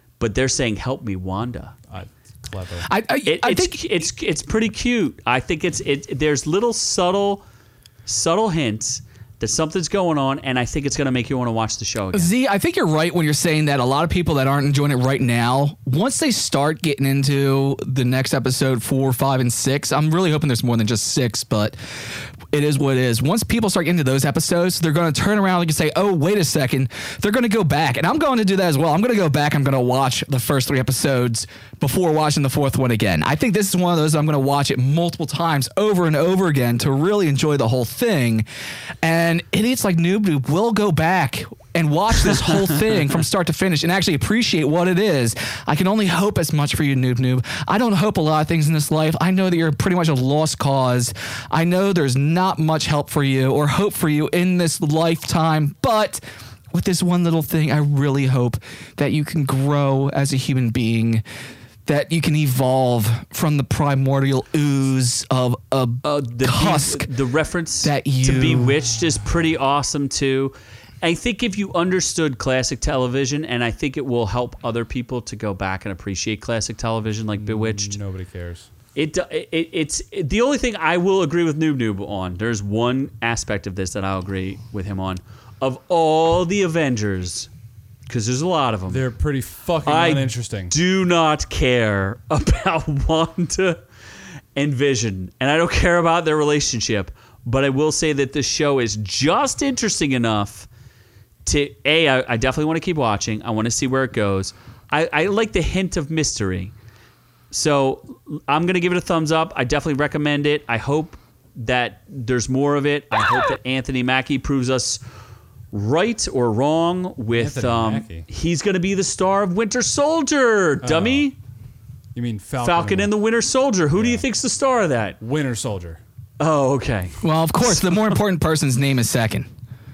but they're saying "Help me, Wanda." I, clever. I I, It, I it's, think it's it's pretty cute. I think it's it. There's little subtle, subtle hints that something's going on, and I think it's gonna make you want to watch the show again. Z, I think you're right when you're saying that a lot of people that aren't enjoying it right now, once they start getting into the next episode four, five, and six, I'm really hoping there's more than just six, but it is what it is. Once people start getting to those episodes, they're going to turn around and say, oh, wait a second. They're going to go back. And I'm going to do that as well. I'm going to go back. I'm going to watch the first three episodes before watching the fourth one again. I think this is one of those I'm going to watch it multiple times over and over again to really enjoy the whole thing. And idiots like Noob Noob will go back and watch this whole thing from start to finish and actually appreciate what it is. I can only hope as much for you, Noob Noob. I don't hope a lot of things in this life. I know that you're pretty much a lost cause. I know there's not much help for you or hope for you in this lifetime, but with this one little thing, I really hope that you can grow as a human being. That you can evolve from the primordial ooze of a the be- husk. the reference that to you- Bewitched is pretty awesome too. I think if you understood classic television, and I think it will help other people to go back and appreciate classic television, like Bewitched. Nobody cares. It, do- it it's it, the only thing I will agree with Noob Noob on. There's one aspect of this that I'll agree with him on. Of all the Avengers, because there's a lot of them. They're pretty fucking I uninteresting. do not care about Wanda and Vision, and I don't care about their relationship. But I will say that this show is just interesting enough to a. I, I definitely want to keep watching. I want to see where it goes. I, I like the hint of mystery, so I'm gonna give it a thumbs up. I definitely recommend it. I hope that there's more of it. I hope that Anthony Mackie proves us right or wrong with Anthony um, Mackie. Oh, he's going to be the star of Winter Soldier, dummy. You mean Falcon, Falcon and the Winter Soldier. Who do you think's the star of that? Winter Soldier? Oh, okay. well, of course, the more important person's name is second.